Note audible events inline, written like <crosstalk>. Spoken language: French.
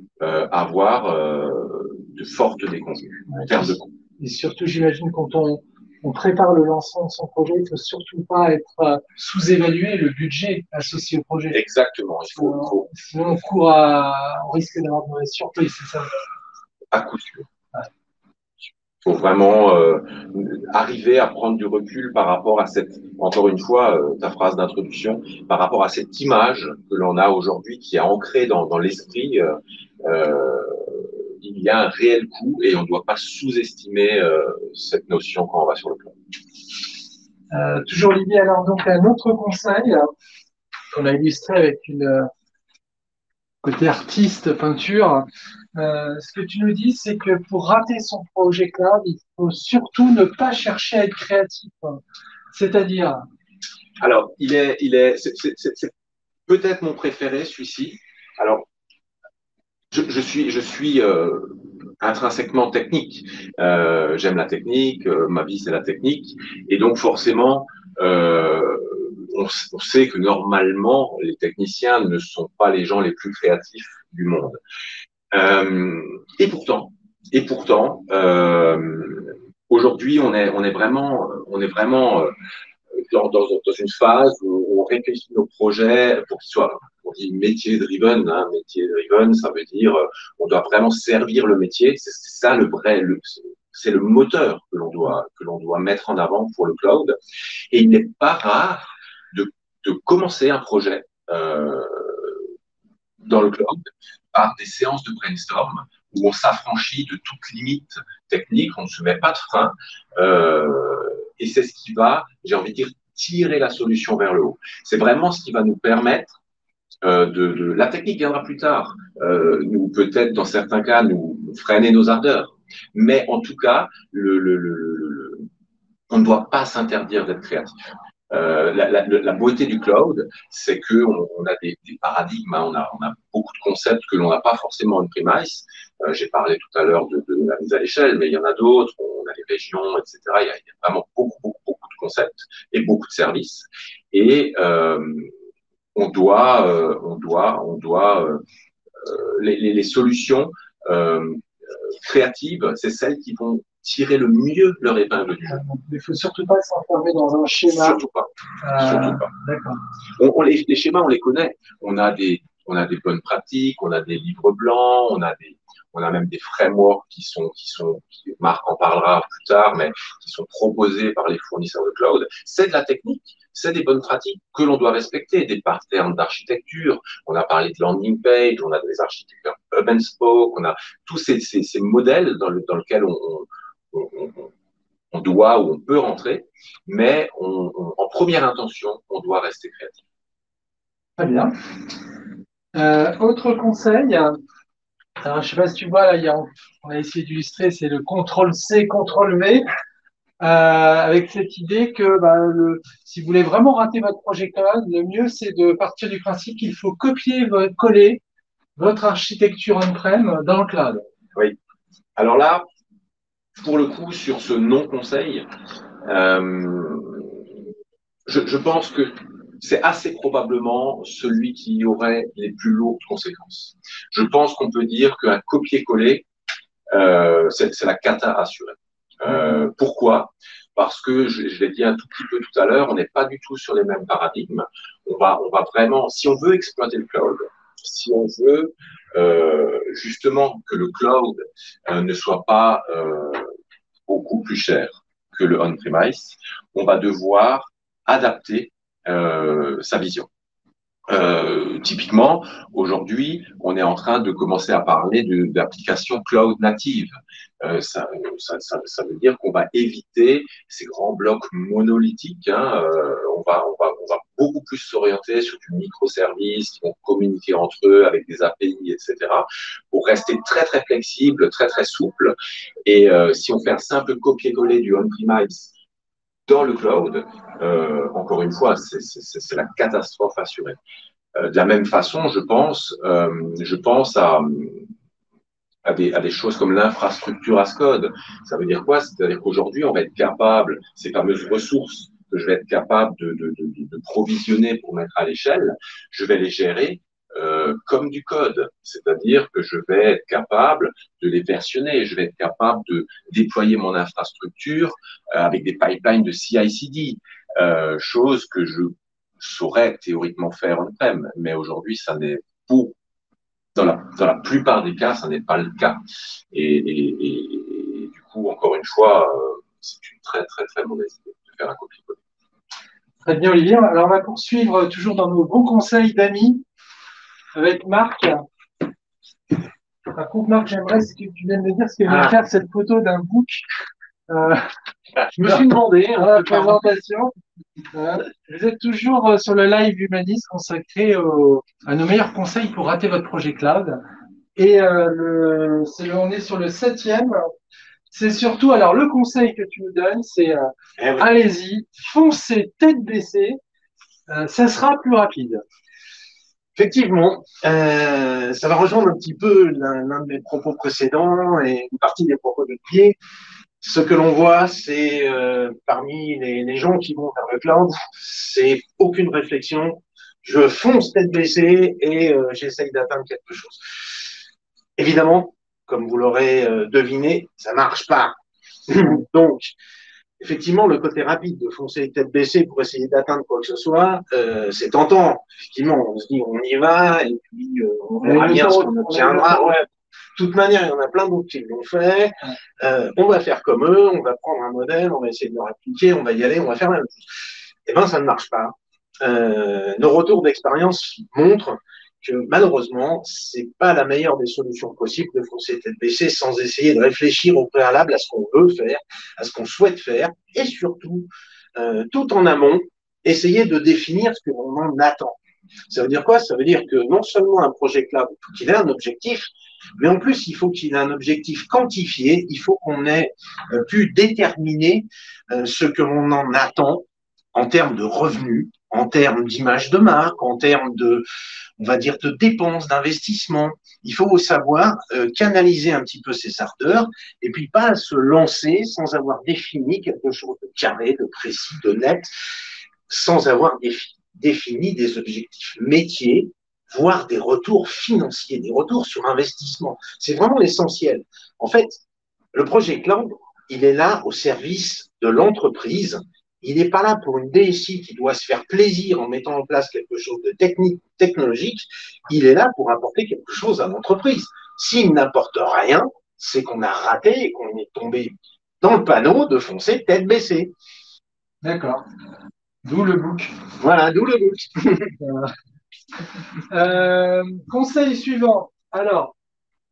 euh, avoir euh, de fortes déconvenues en termes de coût. Et surtout, j'imagine, quand on, on, prépare le lancement de son projet, il ne faut surtout pas être sous-évaluer le budget associé au projet. Exactement. Il faut, faut... Sinon, on court à, on risque d'avoir de mauvaises surprises, c'est ça? À coup sûr faut vraiment euh, arriver à prendre du recul par rapport à cette, encore une fois, euh, ta phrase d'introduction, par rapport à cette image que l'on a aujourd'hui qui est ancrée dans, l'esprit. Euh, il y a un réel coût et on ne doit pas sous-estimer cette notion quand on va sur le plan. toujours Olivier, alors donc un autre conseil qu'on a illustré avec une côté artiste, peinture, euh, ce que tu nous dis, c'est que pour rater son projet cloud, il faut surtout ne pas chercher à être créatif. C'est-à-dire Alors, il est, il est, c'est peut-être mon préféré, celui-ci. Alors, je, suis, je suis euh, intrinsèquement technique. Euh, j'aime la technique, ma vie c'est la technique, et donc forcément, on, sait que normalement les techniciens ne sont pas les gens les plus créatifs du monde. et pourtant, et pourtant, aujourd'hui on est vraiment on est vraiment dans, dans, une phase où on réfléchit nos projets pour qu'ils soient, on dit métier driven, hein, métier driven, ça veut dire euh, on doit vraiment servir le métier. C'est ça le vrai, c'est le moteur que l'on doit que l'on doit mettre en avant pour le cloud. Et il n'est pas rare de, commencer un projet euh, dans le cloud par des séances de brainstorm où on s'affranchit de toute limite technique, on ne se met pas de frein. Euh, et c'est ce qui va, j'ai envie de dire, tirer la solution vers le haut. C'est vraiment ce qui va nous permettre euh, de, La technique viendra plus tard, nous peut-être dans certains cas nous freiner nos ardeurs, mais en tout cas, on ne doit pas s'interdire d'être créatif. Euh, la, beauté du cloud, c'est que on, on, a des, paradigmes, hein, on, a, on, beaucoup de concepts que l'on n'a pas forcément en premise. Euh, J'ai parlé tout à l'heure de, la mise à l'échelle, mais il y en a d'autres. On a les régions, etc. Il y a, vraiment beaucoup, beaucoup, beaucoup de concepts et beaucoup de services. Et euh, on doit, euh, on doit, on doit les, les, les, solutions créatives, c'est celles qui vont tirer le mieux leur épingle du jeu. Il ne faut surtout pas s'enfermer dans un schéma. Surtout pas. Euh, surtout pas. On, on, les, les, schémas, on les connaît. On a des, on a des bonnes pratiques, on a des livres blancs, on a des, on a même des frameworks qui sont, qui sont, qui, Marc en parlera plus tard, mais qui sont proposés par les fournisseurs de cloud. C'est de la technique, c'est des bonnes pratiques que l'on doit respecter, des patterns d'architecture. On a parlé de landing page, on a des architectures hub and spoke, on a tous ces, ces, ces modèles dans, le, dans lesquels on, on, on, doit ou on peut rentrer, mais on, en première intention, on doit rester créatif. Très bien. Euh, autre conseil, alors, je ne sais pas si tu vois, là, il y a, on a essayé d'illustrer, c'est le contrôle C, contrôle V, euh, avec cette idée que bah, le, si vous voulez vraiment rater votre projet cloud, le mieux c'est de partir du principe qu'il faut copier, coller votre architecture on-prem dans le cloud. Oui. Alors là, pour le coup, sur ce non-conseil, euh, je, je, pense que c'est assez probablement celui qui aurait les plus lourdes conséquences. Je pense qu'on peut dire qu'un copier-coller, euh, c'est la cata assurée. Euh, pourquoi? Parce que, je, je l'ai dit un tout petit peu tout à l'heure, on n'est pas du tout sur les mêmes paradigmes. On va, on va vraiment, si on veut exploiter le cloud, si on veut euh, justement que le cloud euh, ne soit pas euh, beaucoup plus cher que le on-premise, on va devoir adapter euh, sa vision. Euh, typiquement, aujourd'hui, on est en train de commencer à parler d'applications cloud natives. Euh, ça, ça, ça, ça, veut dire qu'on va éviter ces grands blocs monolithiques. Hein. Euh, on, va, on, va, on va beaucoup plus s'orienter sur du microservice qui vont communiquer entre eux avec des API, etc. Pour rester très très flexible, très très souple. Et euh, si on fait un simple copier-coller du on-premise dans le cloud, euh, encore une fois, c'est la catastrophe assurée. Euh, de la même façon, je pense, euh, je pense à, à, des, choses comme l'infrastructure as code. Ça veut dire quoi? C'est-à-dire qu'aujourd'hui, on va être capable, ces fameuses ressources que je vais être capable de, de, de provisionner pour mettre à l'échelle, je vais les gérer euh, comme du code, c'est-à-dire que je vais être capable de les versionner, je vais être capable de déployer mon infrastructure euh, avec des pipelines de CI/CD, euh, chose que je saurais théoriquement faire on-prem, mais aujourd'hui, ça n'est pour dans la, dans la plupart des cas, ça n'est pas le cas. Et, et, et, du coup, encore une fois, euh, c'est une très très très mauvaise idée de faire un copier-coller. Très bien, Olivier. Alors, on va poursuivre toujours dans nos bons conseils d'amis avec Marc. Par contre, Marc, j'aimerais que tu viennes me dire ce que vient ah. faire cette photo d'un book. Euh, <laughs> je me suis demandé. Hein, la présentation. Euh, vous êtes toujours euh, sur le live Humanis consacré au, à nos meilleurs conseils pour rater votre projet cloud. Et le, on est sur le septième. C'est surtout, alors le conseil que tu nous donnes, c'est eh oui. allez-y, foncez tête baissée, ça sera plus rapide. Effectivement, euh, ça va rejoindre un petit peu l'un de mes propos précédents et une partie des propos de pied. Ce que l'on voit, c'est euh, parmi les, les, gens qui vont vers le cloud, c'est aucune réflexion. Je fonce tête baissée et euh, j'essaye d'atteindre quelque chose. Évidemment, comme vous l'aurez euh, deviné, ça marche pas. <laughs> Donc, effectivement, le côté rapide de foncer tête baissée pour essayer d'atteindre quoi que ce soit, euh, c'est tentant. Effectivement, on se dit on y va et puis euh, on verra bien ce qu'on obtiendra. Ouais. De toute manière, il y en a plein d'autres qui l'ont fait. Euh, on va faire comme eux, on va prendre un modèle, on va essayer de le répliquer, on va y aller, on va faire la même chose. Eh bien, ça ne marche pas. Euh, nos retours d'expérience montrent que malheureusement, c'est pas la meilleure des solutions possibles de foncer tête baissée sans essayer de réfléchir au préalable à ce qu'on veut faire, à ce qu'on souhaite faire, et surtout, euh, tout en amont, essayer de définir ce que l'on en attend. Ça veut dire quoi? Ça veut dire que non seulement un projet cloud, il faut qu'il ait un objectif, mais en plus, il faut qu'il ait un objectif quantifié, il faut qu'on ait euh, pu déterminer euh, ce que l'on en attend en termes de revenus, en termes d'image de marque, en termes de, on va dire, de dépenses, d'investissement. Il faut savoir euh, canaliser un petit peu ses ardeurs et puis pas se lancer sans avoir défini quelque chose de carré, de précis, de net, sans avoir défini des objectifs métiers, voire des retours financiers, des retours sur investissement. C'est vraiment l'essentiel. En fait, le projet cloud, il est là au service de l'entreprise il n'est pas là pour une DSI qui doit se faire plaisir en mettant en place quelque chose de technique, technologique. Il est là pour apporter quelque chose à l'entreprise. S'il n'apporte rien, c'est qu'on a raté et qu'on est tombé dans le panneau de foncer tête baissée. D'accord. D'où le book. Voilà, d'où le book. <laughs> euh, conseil suivant. Alors,